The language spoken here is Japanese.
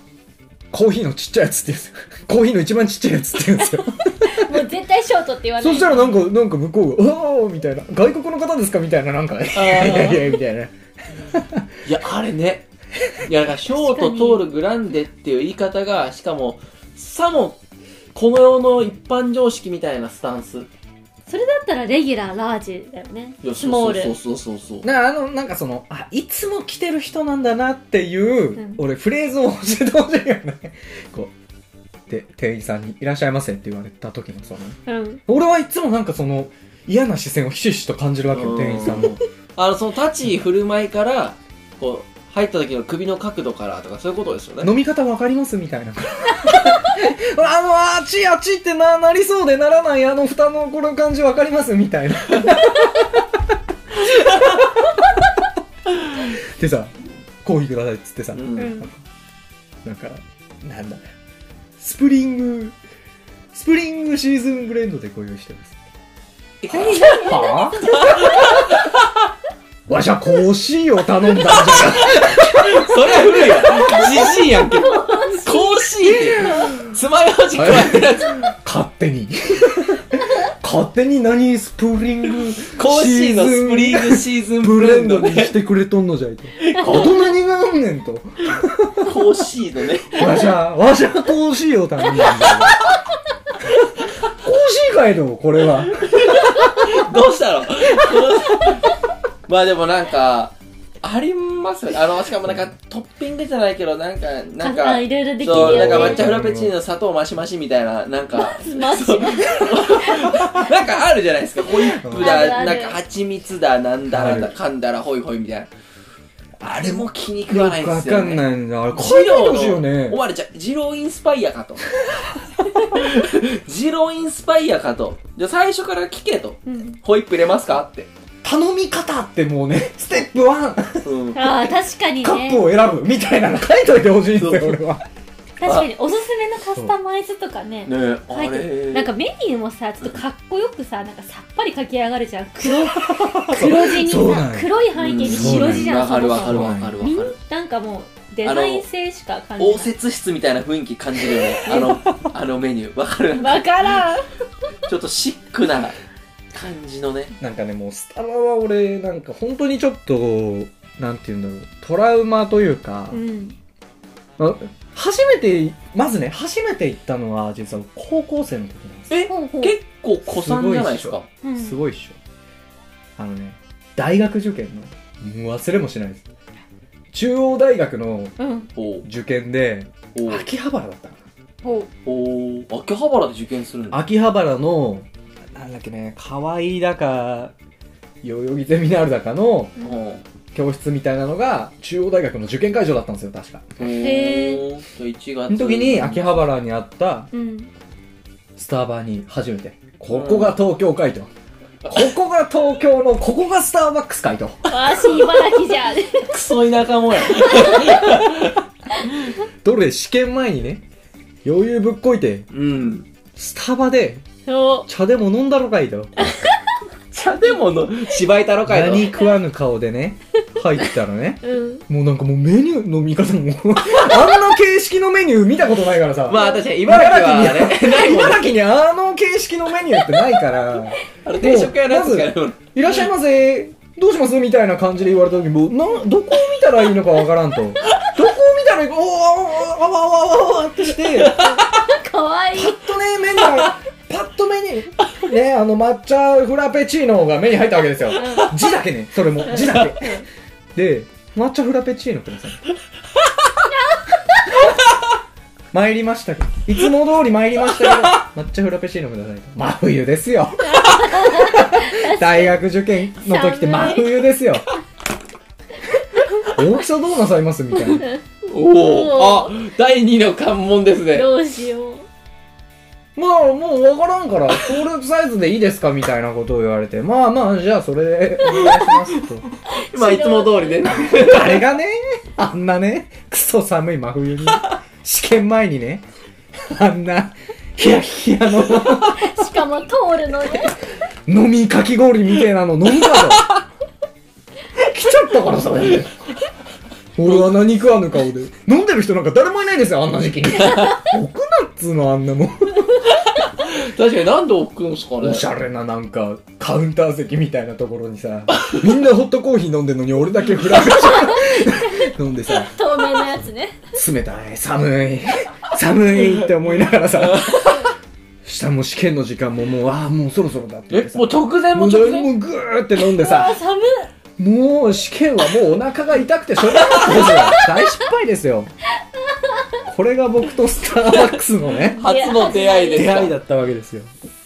コーヒーのちっちゃいやつって言うんですよコーヒーの一番ちっちゃいやつって言うんですよもう絶対ショートって言わないそしたらなんか、なんか向こうが、うわーみたいな、外国の方ですかみたいな、なんあか、いーやいや、みたいな。いや、あれね。いやだからショート通るグランデっていう言い方がしかもさもこの世の一般常識みたいなスタンスそれだったらレギュラーラージだよねいやスそモーうルそうそうそうそうなあのなんかそのあいつも来てる人なんだなっていう、うん俺フレーズを教えてほしいよね こうで店員さんに「いらっしゃいませ」って言われた時のそのうん俺はいつもなんかその嫌な視線をひしひしと感じるわけようん店員さんのあのその立ち居振る舞いからこう入った時の首の角度からとかそういうことですよね飲み方わかりますみたいなあのあっちあっちってななりそうでならないあの蓋のこの感じわかりますみたいなでさコーヒーくださいっつってさ、ううんんなんか、なんだ、スプリング、スプリングシーズンブレンドでご用意してます。はぁわしゃ、コーヒーを頼んだんじゃそれは古いわじじいやんけ甲子園って爪楊枝加えてるやつが、勝手に。 勝手に何スプリング甲子園のスプリングシーズンブブレレンンドドにねしてくれとんのじ ゃいと。あと何があんねんと。 甲子園のねわしゃ、わしゃ、コーヒーを頼んだんじゃいと。コーヒーかいのこれは。どうしたのこのまあでもなんか、ありますよね。あの、しかもなんかトッピングじゃないけど、なんか、なんああかい、ろいろできるそう、なんかよ抹ね茶フラペチーノ砂糖マシマシみたいな、なんか、マ ジなんかあるじゃないですか。ホイップあるあだ、るなんか蜂蜜だ、なんだらあだ、るかんだら、ホイホイみたいな。あれも気に食わよないくでわすかよんね。ないんだ。あれ、ジ変えてロほしいよねーの、お。前らじゃ、ジローインスパイアかと。ジローインスパイアかと。じゃあ最初から聞けと。うんホイップ入れますかって。頼み方ってもうね、ステップ1、うん。ああ確かにカップねを選ぶみたいなの書いといてほしいんですそよ、う俺は。確かにおすすめのカスタマイズとかねねえ、書いあてれ。なんかメニューもさちょっとかっこよくさなんかさっぱり書き上がるじゃん黒 黒地にそうなんさよ黒い背景に白地じゃんわかるそもわそかるもわかるわみんかる。なんかもうデザイン性しか感じ応ない接室みたいな雰囲気感じるよね。あの、あのメニュー。わかるわからんちょっとシックな感じのね。なんかね、もうスタバは俺、なんか本当にちょっと、なんて言うんだろう、トラウマというかう、んま初めて、まずね、初めて行ったのは、実は高校生の時なんですよ。えほうほう結構子さんじゃないですか。うんすごいっしょ。あのね、大学受験の、もう忘れもしないです。中央大学のうんおう受験で、おう秋葉原だったかな。ほおう秋葉原で受験するんだ。秋葉原のなんだっけね可愛いだか代々木ゼミナールだかのうおう教室みたいなのが中央大学の受験会場だったんですよ確かへおうじゃあ1そ月の時に秋葉原にあったううんスタバに初めてここが東京かいと、ここが東京のここがスターバックスかいとわし茨城じ ゃんクソ田舎もや。どれ試験前にね余裕ぶっこいてうん。スタバでそ茶でも飲んだろかいと茶でもの、芝居太郎かい何の。食わぬ顔でね入ったらねううんもうなんかもうメニューの見方もあんな形式のメニュー見たことないからさまあ確かに茨城は茨ね、ないもんね。茨城にあの形式のメニューってないから あれ定食屋のやつしかないもん「いらっしゃいませどうします?」みたいな感じで言われた時もうなどこを見たらいいのかわからんとどこを見たらいいかおーあわわわわわってしてパかわいいッとねメニューパッとメニューねあの抹茶フラペチーノが目に入ったわけですよ字だけねそれも字だけで抹茶フラペチーノください参りましたけどいつも通り参りましたけど抹茶フラペチーノくださいと真冬ですよ大学受験の時って真冬ですよ大きさどうなさいますみたいなおおあ、第2の関門ですね。どうしようまあもう分からんからトールサイズでいいですかみたいなことを言われてまあまあじゃあそれでお願いし ますとまあいつも通 りね。あれがね、あんなね、クソ寒い真冬に、試験前にね、あんな、ヒヤヒヤのしかも通るのね飲みかき氷みたいなの飲みかと。来ちゃったからさ、俺。俺は何食わぬ顔で。 飲んでる人なんか誰もいないですよ、あんな時期に。僕なっつうの、あんなもん。確かになんで置くんすかねおしゃれななんかカウンター席みたいなところにさ みんなホットコーヒー飲んでるのに俺だけフラペチ飲んでさ透明なやつね。冷たい寒い 寒いって思いながらさ下も試験の時間ももうああもうそろそろだって言っえてさもう直前ももう直前グーって飲んでさあ、寒い。もう試験はもうお腹が痛くてしょうがなか ったですよ大失敗ですよこれが僕とスターバックスのね初の出会いです出か会いだったわけですよ